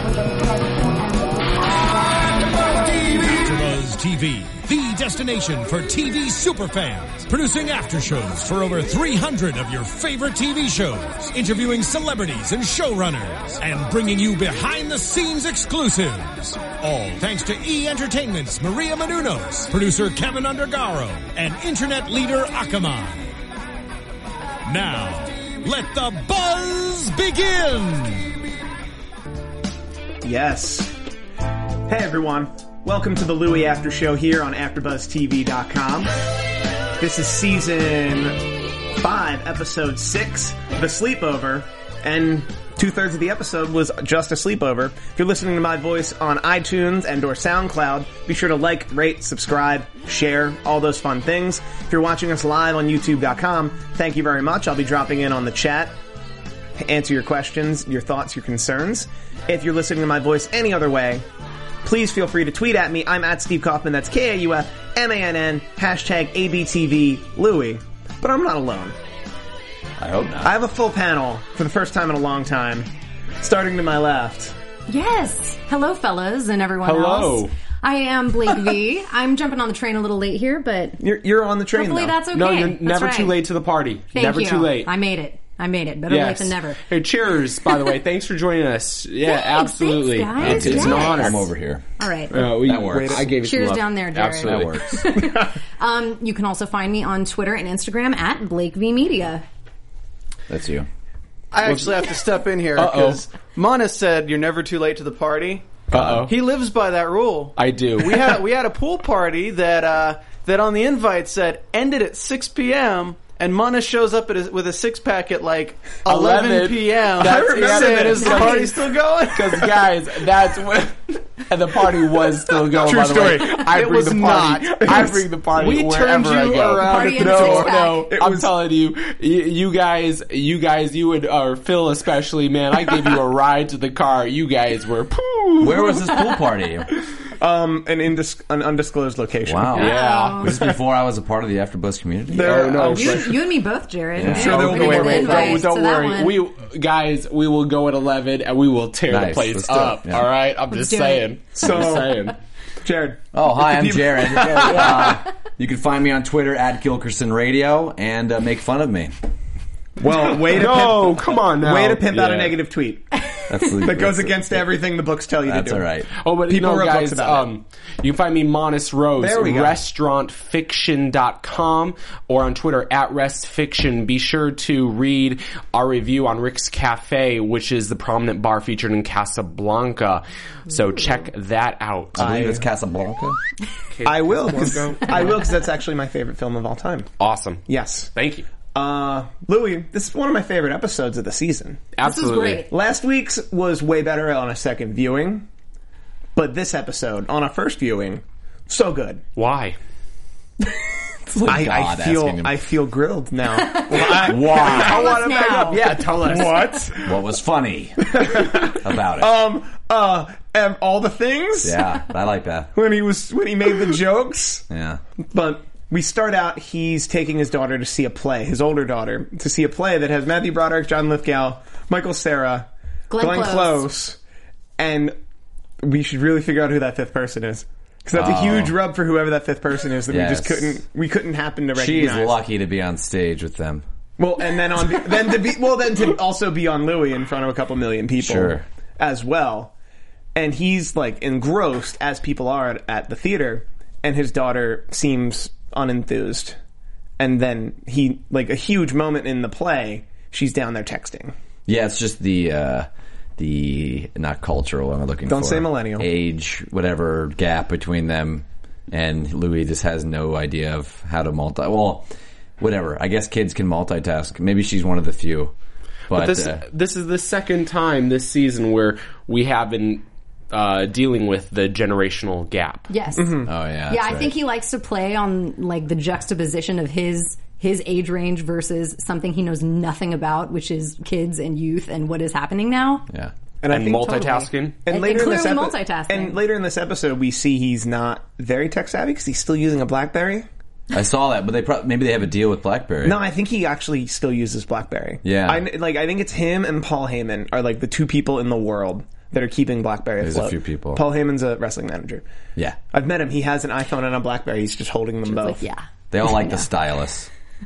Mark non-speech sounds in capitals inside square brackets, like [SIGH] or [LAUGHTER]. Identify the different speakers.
Speaker 1: AfterBuzz TV, the destination for TV superfans, producing aftershows for over 300 of your favorite TV shows, interviewing celebrities and showrunners, and bringing you behind-the-scenes exclusives. All thanks to E Entertainment's Maria Menounos, producer Kevin Undergaro, and internet leader Akamai. Now, let the buzz begin.
Speaker 2: Yes. Hey everyone. Welcome to the Louie After Show here on AfterBuzzTV.com. This is season five, episode six, The Sleepover, and two thirds of the episode was just a sleepover. If you're listening to my voice on iTunes and or SoundCloud, be sure to like, rate, subscribe, share, all those fun things. If you're watching us live on YouTube.com, thank you very much. I'll be dropping in on the chat answer your questions, your thoughts, your concerns. If you're listening to my voice any other way, please feel free to tweet at me. I'm at Steve Kaufman. That's K A U F M A N N, hashtag ABTV Louie. But I'm not alone.
Speaker 3: I
Speaker 4: Oh,
Speaker 3: hope not.
Speaker 2: I have a full panel for the first time in a long time. Starting to my left,
Speaker 5: Yes. Hello, fellas, and everyone
Speaker 3: Hello.
Speaker 5: else. I am Blake
Speaker 3: [LAUGHS]
Speaker 5: V. I'm jumping on the train a little late here, but
Speaker 2: you're, you're on the train.
Speaker 5: hopefully
Speaker 2: though.
Speaker 5: that's okay.
Speaker 3: no, you're
Speaker 5: That's
Speaker 3: never too
Speaker 5: right.
Speaker 3: late to the party.
Speaker 5: Thank
Speaker 3: never
Speaker 5: you.
Speaker 3: too late.
Speaker 5: I made it. I made it. Better late
Speaker 3: yes.
Speaker 5: than never.
Speaker 3: Hey, cheers, by the
Speaker 6: [LAUGHS]
Speaker 3: way. Thanks for joining us. Yeah,
Speaker 5: Thanks,
Speaker 3: absolutely.
Speaker 5: thanks, guys.
Speaker 3: It's, it's an
Speaker 5: Yes.
Speaker 3: honor. Oh.
Speaker 5: I'm
Speaker 3: I'm
Speaker 5: over
Speaker 3: over.
Speaker 4: here.
Speaker 5: All right.
Speaker 4: That works.
Speaker 3: I gave it
Speaker 5: Cheers
Speaker 3: some love.
Speaker 5: down there, Jared.
Speaker 3: Absolutely.
Speaker 4: That works.
Speaker 5: um, you can also find me on Twitter and Instagram at Blake V Media.
Speaker 4: That's you.
Speaker 6: I actually have to step in here
Speaker 3: Uh-oh.
Speaker 6: because Mana said you're never too late to the party.
Speaker 3: Uh oh.
Speaker 6: He lives by that rule.
Speaker 3: I do.
Speaker 6: we
Speaker 3: [LAUGHS]
Speaker 6: had we had a pool party that uh, that on the invite said ended at 6 p.m. and Mana shows up at his, with a six pack at like 11,
Speaker 3: 11.
Speaker 6: p.m.
Speaker 3: That's-
Speaker 6: I
Speaker 3: yeah,
Speaker 6: remember
Speaker 3: that
Speaker 6: that.
Speaker 3: is
Speaker 6: Is the
Speaker 3: right.
Speaker 6: party still going?
Speaker 3: Because guys, that's when
Speaker 4: [LAUGHS]
Speaker 3: and the party was still going. True by the
Speaker 2: story.
Speaker 3: Way. I
Speaker 6: It
Speaker 3: bring
Speaker 6: was
Speaker 3: the party.
Speaker 6: not. It
Speaker 3: [LAUGHS] I
Speaker 6: was-
Speaker 3: bring the party.
Speaker 6: we turned
Speaker 3: wherever I
Speaker 6: you
Speaker 3: go.
Speaker 6: around Party
Speaker 5: at the
Speaker 3: no,
Speaker 5: six-pack.
Speaker 3: no. [LAUGHS]
Speaker 2: It
Speaker 3: I'm
Speaker 2: was-
Speaker 3: telling you, you, you guys, you guys, you would or Phil especially, man. I gave [LAUGHS] you a ride to the car. You guys were poo.
Speaker 4: Where was this pool party?
Speaker 2: um, an, indis- an undisclosed location.
Speaker 4: Wow.
Speaker 5: Oh,
Speaker 3: Yeah.
Speaker 4: Was this before I was a part of the AfterBuzz community?
Speaker 2: There,
Speaker 3: Oh, no.
Speaker 2: I'm
Speaker 5: You,
Speaker 2: sure-
Speaker 5: you and me both, Jared.
Speaker 4: Yeah.
Speaker 5: Man,
Speaker 2: Sure, there will
Speaker 5: we're
Speaker 2: be
Speaker 5: gonna
Speaker 2: a
Speaker 5: get
Speaker 2: wait,
Speaker 5: the
Speaker 3: Don't,
Speaker 5: invites
Speaker 3: don't
Speaker 5: to that
Speaker 3: worry,
Speaker 5: one.
Speaker 3: we guys, we will go at eleven and we will tear the
Speaker 4: Nice,
Speaker 3: place
Speaker 4: let's do it,
Speaker 3: up.
Speaker 4: yeah.
Speaker 3: All right, I'm just
Speaker 5: do it.
Speaker 3: saying. I'm just
Speaker 2: So-
Speaker 3: saying.
Speaker 2: Jared.
Speaker 4: Oh, hi, I'm Jared.
Speaker 2: [LAUGHS]
Speaker 4: Uh, you can find me on Twitter at Gilkerson Radio and uh, make fun of me.
Speaker 2: Well, way to
Speaker 3: [LAUGHS] No,
Speaker 2: pimp,
Speaker 3: come on now.
Speaker 2: way to pimp out a
Speaker 3: Yeah.
Speaker 2: negative tweet
Speaker 4: That's
Speaker 2: that goes
Speaker 3: [LAUGHS]
Speaker 2: against everything the books tell you to
Speaker 4: That's
Speaker 2: do.
Speaker 4: all right.
Speaker 3: Oh, but
Speaker 2: People
Speaker 3: no,
Speaker 2: wrote books
Speaker 3: guys,
Speaker 2: about it.
Speaker 3: um, you can find me Monis Rose,
Speaker 2: There we go.
Speaker 3: restaurantfiction.com or on Twitter at restfiction. Be sure to read our review on Rick's Cafe, which is the prominent bar featured in Casablanca. So check that out.
Speaker 4: I believe it's Casablanca.
Speaker 2: uh, I will. 'cause- I will because that's actually my favorite film of all time.
Speaker 3: awesome.
Speaker 2: Yes.
Speaker 3: Thank you.
Speaker 2: Uh, Louis, this is one of my favorite episodes of the season.
Speaker 5: This is
Speaker 3: Absolutely.
Speaker 5: great.
Speaker 2: Last week's was way better on a second viewing, but this episode on a first viewing, so good.
Speaker 3: Why?
Speaker 4: It's like
Speaker 2: I,
Speaker 4: God
Speaker 2: I feel
Speaker 4: asking him.
Speaker 2: I feel grilled
Speaker 4: [LAUGHS]
Speaker 2: now. Well, I-
Speaker 4: Why?
Speaker 2: I want
Speaker 5: us
Speaker 2: to back
Speaker 5: now.
Speaker 2: up. Yeah, tell us what.
Speaker 4: what
Speaker 2: [LAUGHS]
Speaker 4: was funny about it?
Speaker 2: Um, uh, and all the things
Speaker 4: yeah, I like that.
Speaker 2: when he was when he made the jokes.
Speaker 4: Yeah.
Speaker 2: But we start out, he's taking his daughter to see a play, his older daughter, to see a play that has Matthew Broderick, John Lithgow, Michael Sarah,
Speaker 5: Glenn Close.
Speaker 2: and we should really figure out who that fifth person is. Because that's a
Speaker 4: Oh.
Speaker 2: huge rub for whoever that fifth person is that we just
Speaker 4: Yes.
Speaker 2: couldn't we couldn't happen to
Speaker 4: She's
Speaker 2: recognize.
Speaker 4: lucky to be on stage with them.
Speaker 2: Well, and then on then to be well then to also be on Louis in front of a couple million people
Speaker 4: Sure.
Speaker 2: as well. And he's like engrossed as people are at, at the theater, and his daughter seems unenthused. And then he like a huge moment in the play, she's down there texting.
Speaker 4: Yeah, it's just the uh, the not cultural. What am I looking
Speaker 2: Don't
Speaker 4: for?
Speaker 2: say millennial.
Speaker 4: Age, whatever gap between them and Louis just has no idea of how to multi. Well, whatever. I guess kids can multitask. Maybe she's one of the few. But,
Speaker 3: this
Speaker 4: uh,
Speaker 3: this is the second time this season where we have been uh, dealing with the generational gap.
Speaker 5: Yes.
Speaker 3: Mm-hmm.
Speaker 4: oh yeah,
Speaker 5: Yeah,
Speaker 4: that's
Speaker 5: I
Speaker 4: right.
Speaker 5: think he likes to play on like the juxtaposition of his his age range versus something he knows nothing about, which is kids and youth and what is happening now.
Speaker 4: Yeah,
Speaker 2: And, I
Speaker 3: and
Speaker 2: think totally-
Speaker 3: multitasking.
Speaker 5: And clearly multitasking.
Speaker 2: And later in this episode, we see he's not very tech savvy because he's still using a BlackBerry.
Speaker 4: I saw that, but they pro- maybe they have a deal with BlackBerry.
Speaker 2: No, I think he actually still uses BlackBerry.
Speaker 4: Yeah.
Speaker 2: I, like I think it's him and Paul Heyman are like the two people in the world that are keeping BlackBerry
Speaker 4: There's a
Speaker 2: afloat.
Speaker 4: few people.
Speaker 2: Paul Heyman's a wrestling manager.
Speaker 4: yeah,
Speaker 2: I've met him. He has an iPhone and a BlackBerry. He's just holding them both.
Speaker 5: Like, yeah.
Speaker 4: they all like the stylus.